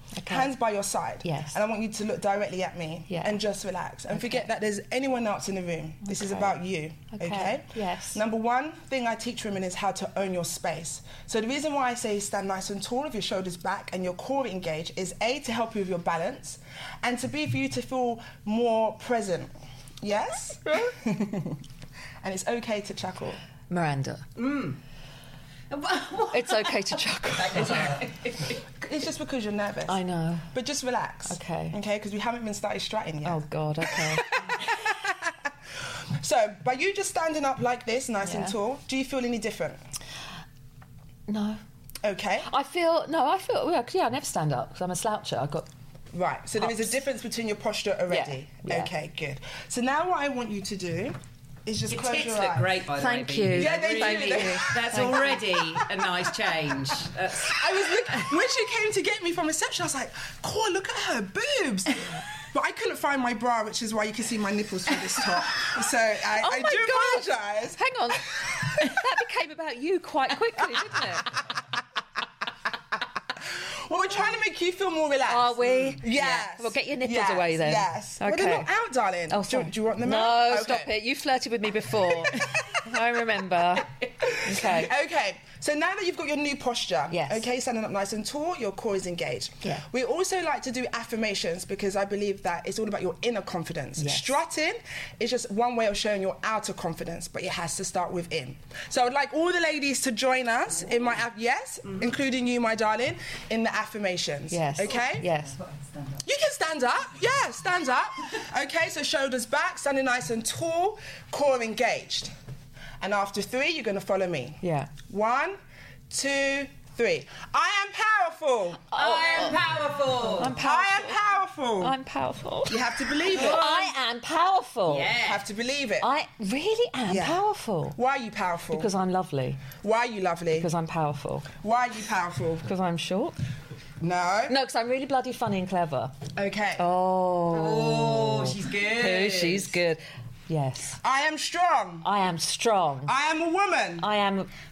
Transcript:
Okay. Hands by your side. Yes. And I want you to look directly at me. Yeah. And just relax. And forget that there's anyone else in the room. This is Okay. about you. Okay. Okay. Yes. Number one thing I teach women is how to own your space. So the reason why I say stand nice and tall with your shoulders back and your core engaged is A to help you with your balance and to B for you to feel more present. Yes? and it's okay to chuckle. Miranda, Mm. it's okay to chuckle. It's just because you're nervous. I know. But just relax. Okay. Okay, because we haven't even started strutting yet. Oh God, okay. So, by you just standing up like this, nice and Yeah. tall, do you feel any different? No, Okay, I feel no. I feel well, yeah. I never stand up because I'm a sloucher. I got right. So there is a difference between your posture already. Yeah, yeah. Okay, good. So now what I want you to do is just Your close tits your look eyes. great, by the way. Thank Bea. you. Yeah, they Really do. do. They- That's already a nice change. That's- I was look- when she came to get me from reception. I was like, "Cora, look at her boobs." But I couldn't find my bra, which is why you can see my nipples through this top. So I, Oh I my do God. apologise. Hang on. that became about you quite quickly, didn't it? Well, we're trying to make you feel more relaxed. Are we? Yes. Well, get your nipples Yes, away then. Yes. Okay. Well, they're not out, darling. Oh, do, sorry. you- do you want them no, out? stop Okay. it. You flirted with me before. I remember. Okay. Okay. So now that you've got your new posture, Yes. okay, standing up nice and tall, your core is engaged. Yeah. We also like to do affirmations because I believe that it's all about your inner confidence. Yes. Strutting is just one way of showing your outer confidence, but it has to start within. So I'd like all the ladies to join us in my app, yes, including you, my darling, in the affirmations. Mm-hmm. Yes. Okay. Yes. You can stand up. Yeah, stand up. Okay, so shoulders back, standing nice and tall, core engaged. And after three, you're going to follow me. Yeah. One, two, three. I am powerful. I am powerful. I'm powerful. I am powerful. I'm powerful. you have to believe it. I am powerful. You have to believe it. I really am Yeah. powerful. Why are you powerful? Because I'm lovely. Why are you lovely? Because I'm powerful. Why are you powerful? Because I'm short. No. No, because I'm really bloody funny and clever. Okay. Oh. Oh, she's good. Oh, she's good. Yes. I am strong. I am strong. I am a woman. I am